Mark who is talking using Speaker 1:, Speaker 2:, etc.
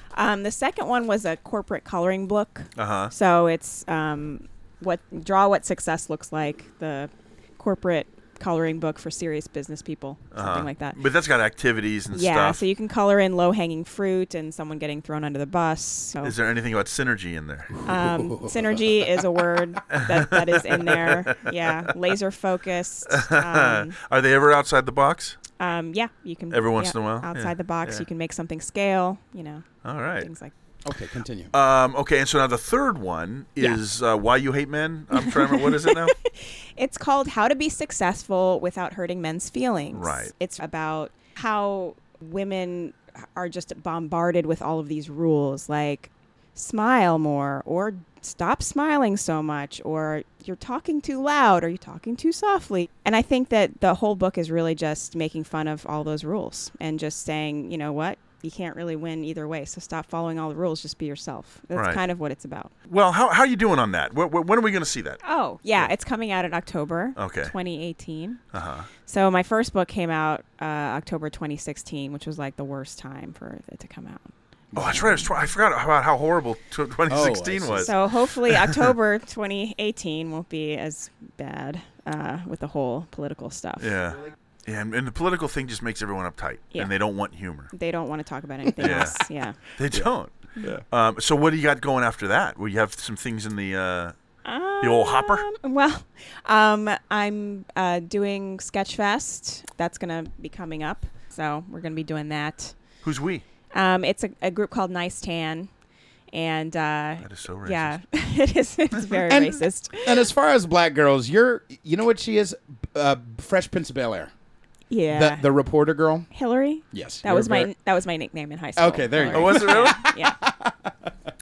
Speaker 1: Um, the second one was a corporate coloring book.
Speaker 2: uh huh.
Speaker 1: So it's um, what draw what success looks like. The corporate coloring book for serious business people, something like that.
Speaker 2: But that's got activities and
Speaker 1: Yeah,
Speaker 2: Uh-huh. Mm, stuff.
Speaker 1: so you can color in low hanging fruit and someone getting thrown under the bus. So,
Speaker 2: Is there anything about synergy in there?
Speaker 1: um, synergy is a word that, that is in there. Yeah, laser focused. Um,
Speaker 2: Are they ever outside the box?
Speaker 1: um, yeah, you can
Speaker 2: Every once
Speaker 1: yeah,
Speaker 2: in a while,
Speaker 1: outside
Speaker 2: yeah,
Speaker 1: the box.
Speaker 2: yeah.
Speaker 1: You can make something scale. You know,
Speaker 2: All right.
Speaker 1: things like.
Speaker 3: Okay, continue.
Speaker 4: Uh,
Speaker 2: Um, okay, and so now the third one
Speaker 1: Yeah.
Speaker 2: is uh, why you hate men. I'm trying to remember what is it now.
Speaker 1: It's called How to Be Successful Without Hurting Men's Feelings.
Speaker 2: Right.
Speaker 1: It's about how women are just bombarded with all of these rules like smile more or stop smiling so much or you're talking too loud or you're talking too softly. And I think that the whole book is really just making fun of all those rules and just saying, you know what? You can't really win either way, so stop following all the rules. Just be yourself. That's
Speaker 2: Right.
Speaker 1: kind of what it's about.
Speaker 2: Well, how how you doing on that? Wh- wh- when are we going to see that?
Speaker 1: Oh, yeah, it's coming out in October
Speaker 2: Okay.
Speaker 1: 2018.
Speaker 2: Uh huh.
Speaker 1: So my first book came out uh, October 2016, which was like the worst time for it to come out.
Speaker 2: Oh, that's right. It was tw- I forgot about how horrible tw- 2016
Speaker 3: see.
Speaker 2: was.
Speaker 1: So hopefully October 2018 won't be as bad uh, with the whole political stuff.
Speaker 2: yeah. yeah. And, and the political thing just makes everyone uptight,
Speaker 1: Yeah.
Speaker 2: and they don't want humor.
Speaker 1: They don't want to talk about anything
Speaker 2: Yeah.
Speaker 1: else. Yeah.
Speaker 2: They don't. Um, so what do you got going after that? Well, you have some things in the. Uh,
Speaker 1: Um,
Speaker 2: The old hopper?
Speaker 1: Well, um, I'm uh, doing Sketchfest. That's going to be coming up. So we're going to be doing that.
Speaker 2: who's we?
Speaker 1: Um, it's a, a group called Nice Tan. And uh,
Speaker 2: That is so racist.
Speaker 1: yeah, it is. It's very
Speaker 3: And-
Speaker 1: racist.
Speaker 3: and as far as black girls, you're you know what she is? Uh, Fresh Prince of Bel Air,
Speaker 1: Yeah.
Speaker 3: the the reporter girl.
Speaker 1: Hillary.
Speaker 3: Yes,
Speaker 1: That
Speaker 3: you're
Speaker 1: was my
Speaker 3: very-
Speaker 1: that was my nickname in high school.
Speaker 3: Okay, there you
Speaker 2: Oh,
Speaker 1: Hillary.
Speaker 2: was it really?
Speaker 1: Yeah.